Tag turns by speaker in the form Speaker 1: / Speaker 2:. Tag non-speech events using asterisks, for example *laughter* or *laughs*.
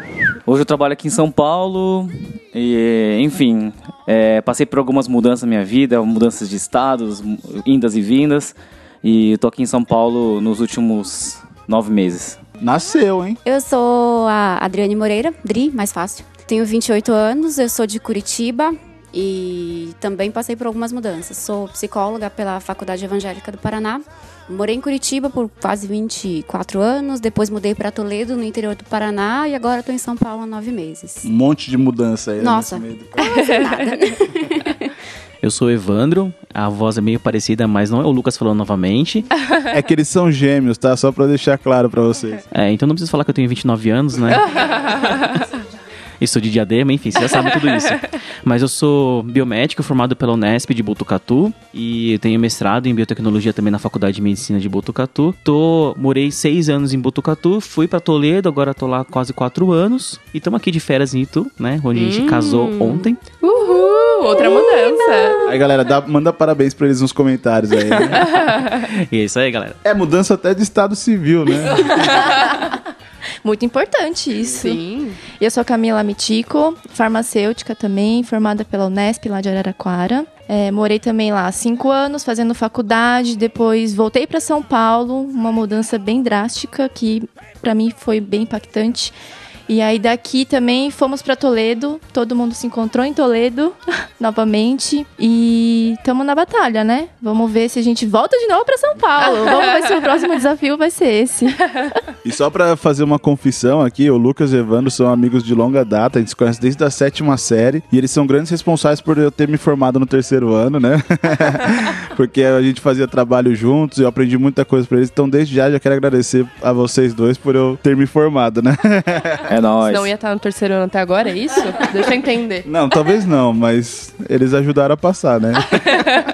Speaker 1: Hoje eu trabalho aqui em São Paulo. E, enfim, é, passei por algumas mudanças na minha vida, mudanças de estados, mu- indas e vindas. E tô aqui em São Paulo nos últimos nove meses.
Speaker 2: Nasceu, hein?
Speaker 3: Eu sou a Adriane Moreira, Dri, mais fácil. Tenho 28 anos, eu sou de Curitiba e também passei por algumas mudanças. Sou psicóloga pela Faculdade Evangélica do Paraná. Morei em Curitiba por quase 24 anos, depois mudei para Toledo, no interior do Paraná, e agora estou em São Paulo há nove meses.
Speaker 2: Um monte de mudança aí. né,
Speaker 3: Nossa.
Speaker 2: nesse meio do-
Speaker 4: Eu sou o Evandro. A voz é meio parecida, mas não é o Lucas falando novamente.
Speaker 2: É que eles são gêmeos, tá? Só pra deixar claro pra vocês.
Speaker 4: É, então não preciso falar que eu tenho 29 anos, né? Estou de diadema, enfim, vocês já sabem tudo isso. Mas eu sou biomédico formado pela Unesp de Botucatu e eu tenho mestrado em biotecnologia também na Faculdade de Medicina de Botucatu. Tô, morei seis anos em Botucatu, fui pra Toledo, agora tô lá quase quatro anos e estamos aqui de férias em Itu, né? Onde a gente casou ontem.
Speaker 5: Uhul! Uh, Outra mudança!
Speaker 2: Aí, galera, dá- manda parabéns pra eles nos comentários aí. né?
Speaker 4: E é isso aí, galera.
Speaker 2: É mudança até de estado civil, né?
Speaker 6: Muito importante isso.
Speaker 5: Sim.
Speaker 6: E eu sou a Camila Mitico, farmacêutica também, formada pela Unesp lá de Araraquara. É, morei também lá há cinco anos, fazendo faculdade. Depois voltei para São Paulo, uma mudança bem drástica que para mim foi bem impactante. E aí daqui também fomos para Toledo, todo mundo se encontrou em Toledo *laughs* novamente e estamos na batalha, né? Vamos ver se a gente volta de novo para São Paulo. Vamos ver se o próximo desafio vai ser esse.
Speaker 2: E só pra fazer uma confissão aqui, o Lucas e o Evandro são amigos de longa data, a gente se conhece desde a sétima série, e eles são grandes responsáveis por eu ter me formado no terceiro ano, né? *laughs* Porque a gente fazia trabalho juntos, eu aprendi muita coisa pra eles, então desde já já quero agradecer a vocês dois por eu ter me formado, né? *laughs*
Speaker 1: É É nóis.
Speaker 5: Ah, Senão ia estar no terceiro ano até agora, é *laughs* isso? Deixa eu entender.
Speaker 2: Não, talvez não, mas eles ajudaram a passar, né?